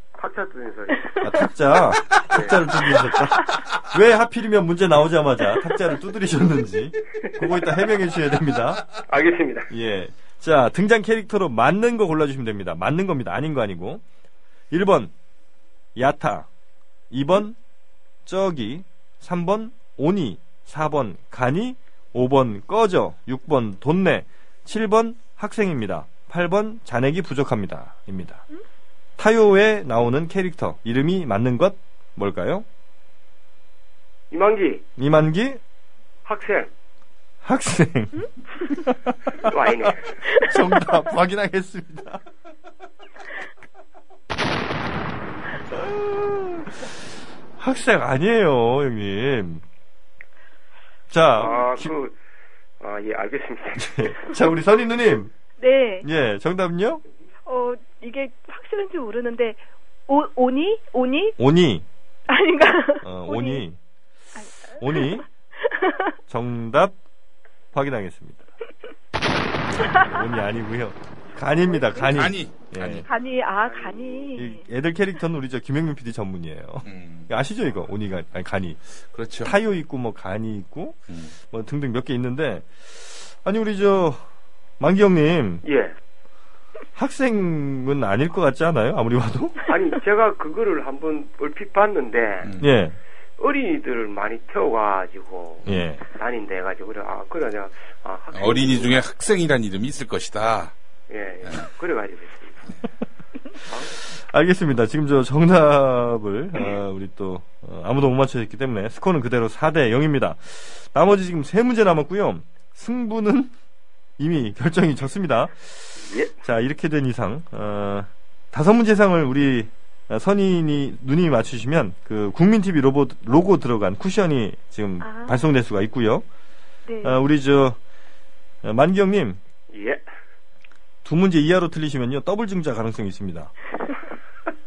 탁자 두드리는 소리. 아, 탁자 탁자를 두드리셨다. 왜 하필이면 문제 나오자마자 탁자를 두드리셨는지 그거 이따 해명해 주셔야 됩니다. 알겠습니다. 예. 자, 등장 캐릭터로 맞는 거 골라주시면 됩니다. 맞는 겁니다. 아닌 거 아니고. 1번, 야타. 2번, 저기. 3번, 오니. 4번, 가니. 5번, 꺼져. 6번, 돈내. 7번, 학생입니다. 8번, 잔액이 부족합니다. 입니다. 타요에 나오는 캐릭터. 이름이 맞는 것 뭘까요? 이만기 이만기, 학생 학생. 와인이. 정답 확인하겠습니다. 학생 아니에요, 형님. 자, 아, 그, 아, 예, 알겠습니다. 자 우리 선희 누님. 네. 예, 정답은요? 어, 이게 확실한지 모르는데 오, 오니? 오니? 오니. 아닌가? 어, 오니. 오니. 정답 확인하겠습니다. 오니 아니고요. 간입니다. 간이. 아니. 예. 아니. 간이 아, 이 간이. 애들 캐릭터는 우리 저 김영민 PD 전문이에요. 음, 아시죠 이거 오니가 아니 간이 그렇죠. 타요 있고 뭐 간이 있고 음. 뭐 등등 몇 개 있는데 아니 우리 저 만기 형님 예. 학생은 아닐 것 같지 않아요 아무리 봐도 아니, 제가 그거를 한번 얼핏 봤는데, 음. 예예 어린이들을 많이 태워가지고, 예. 다닌다 해가지고, 그래, 아, 그래, 내가, 아, 학생. 어린이 네. 중에 학생이란 이름이 있을 것이다. 예, 예. 그래가지고 했습니다. 알겠습니다 지금 저 정답을 아, 우리 또 어, 아무도 못 맞춰졌기 때문에 스코어는 그대로 4대 0입니다 나머지 지금 세 문제 남았고요 승부는 이미 결정이 졌습니다 예. 자 이렇게 된 이상 어, 다섯 문제 이상을 우리 어, 선인이 누님이 맞추시면 그 국민 TV 로봇 로고 들어간 쿠션이 지금 아. 발송될 수가 있고요. 네. 어, 우리 저 어, 만기영님 예. 두 문제 이하로 틀리시면요 더블 증자 가능성이 있습니다.